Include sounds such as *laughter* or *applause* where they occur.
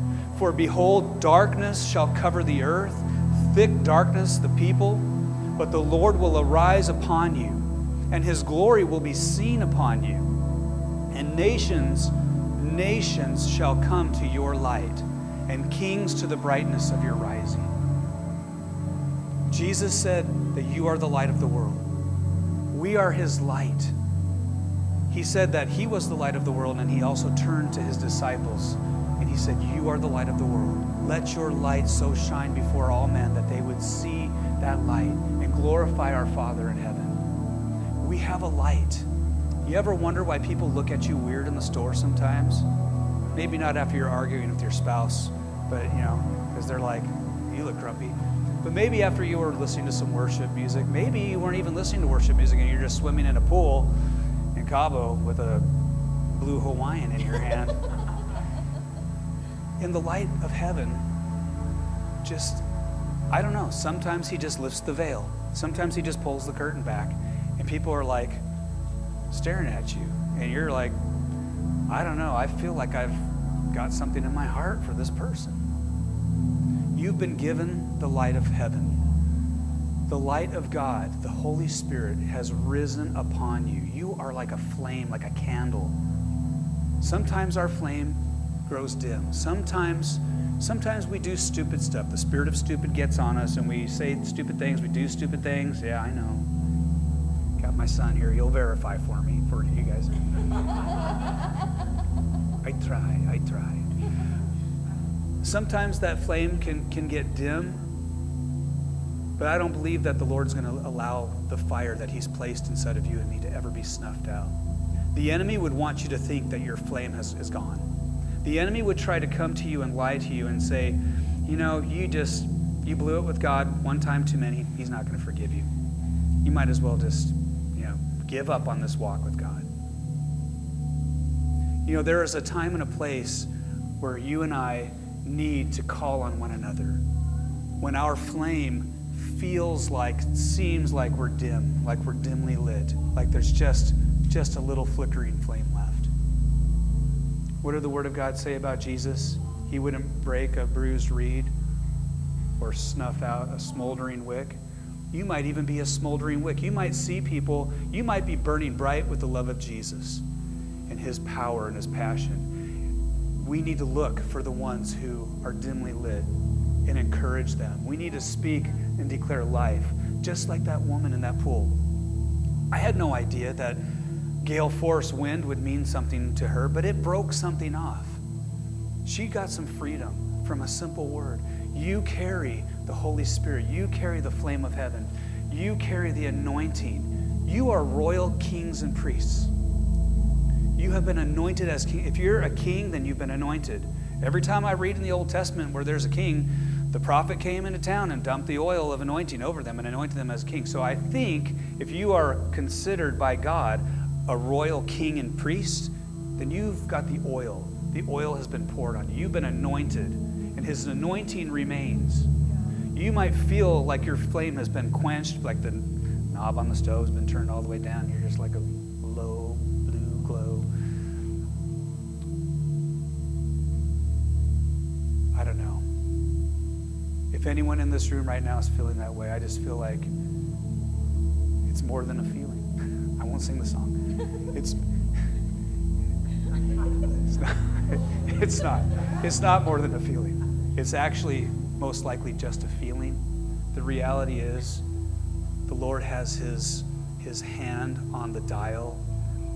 For behold, darkness shall cover the earth, thick darkness the people, but the Lord will arise upon you, and his glory will be seen upon you. And nations, nations shall come to your light, and kings to the brightness of your rising. Jesus said that you are the light of the world. We are his light. He said that he was the light of the world, and he also turned to his disciples and he said, You are the light of the world. Let your light so shine before all men that they would see that light and glorify our Father in heaven. We have a light. You ever wonder why people look at you weird in the store sometimes? Maybe not after you're arguing with your spouse, but you know, because they're like, You look grumpy. But maybe after you were listening to some worship music, maybe you weren't even listening to worship music and you're just swimming in a pool in Cabo with a blue Hawaiian in your hand. in the light of heaven, just, I don't know, sometimes he just lifts the veil Sometimes He just pulls the curtain back, and people are like staring at you, and you're like, I don't know, I feel like I've got something in my heart for this person. You've been given the light of heaven. The light of God, the Holy Spirit, has risen upon you. You are like a flame, like a candle. Sometimes our flame grows dim. Sometimes sometimes we do stupid stuff. The spirit of stupid gets on us and we say stupid things, we do stupid things. Yeah, I know. Got my son here. He'll verify for me, try, I try. Sometimes that flame can, can get dim, but I don't believe that the Lord's going to allow the fire that He's placed inside of you and me to ever be snuffed out. The enemy would want you to think that your flame has, is gone. The enemy would try to come to you and lie to you and say, you know, you just, you blew it with God one time too many. He's not going to forgive you. You might as well just, you know, give up on this walk with God. You know, there is a time and a place where you and I need to call on one another. When our flame feels like, seems like we're dim, like we're dimly lit, like there's just, just a little flickering flame left. What did the Word of God say about Jesus? He wouldn't break a bruised reed or snuff out a smoldering wick. You might even be a smoldering wick. You might see people, you might be burning bright with the love of Jesus and his power and his passion. We need to look for the ones who are dimly lit and encourage them. We need to speak and declare life, just like that woman in that pool. I had no idea that gale force wind would mean something to her, but it broke something off. She got some freedom from a simple word. You carry the Holy Spirit, you carry the flame of heaven, you carry the anointing. You are royal kings and priests. You have been anointed as king. If you're a king, then you've been anointed. Every time I read in the Old Testament where there's a king, the prophet came into town and dumped the oil of anointing over them and anointed them as king. So I think if you are considered by God a royal king and priest, then you've got the oil. The oil has been poured on you. You've been anointed, and his anointing remains. You might feel like your flame has been quenched, like the knob on the stove has been turned all the way down. You're just like a If anyone in this room right now is feeling that way, I just feel like it's more than a feeling. *laughs* I won't sing the song. *laughs* It's it's not, it's not. It's not more than a feeling. It's actually most likely just a feeling. The reality is the Lord has his his hand on the dial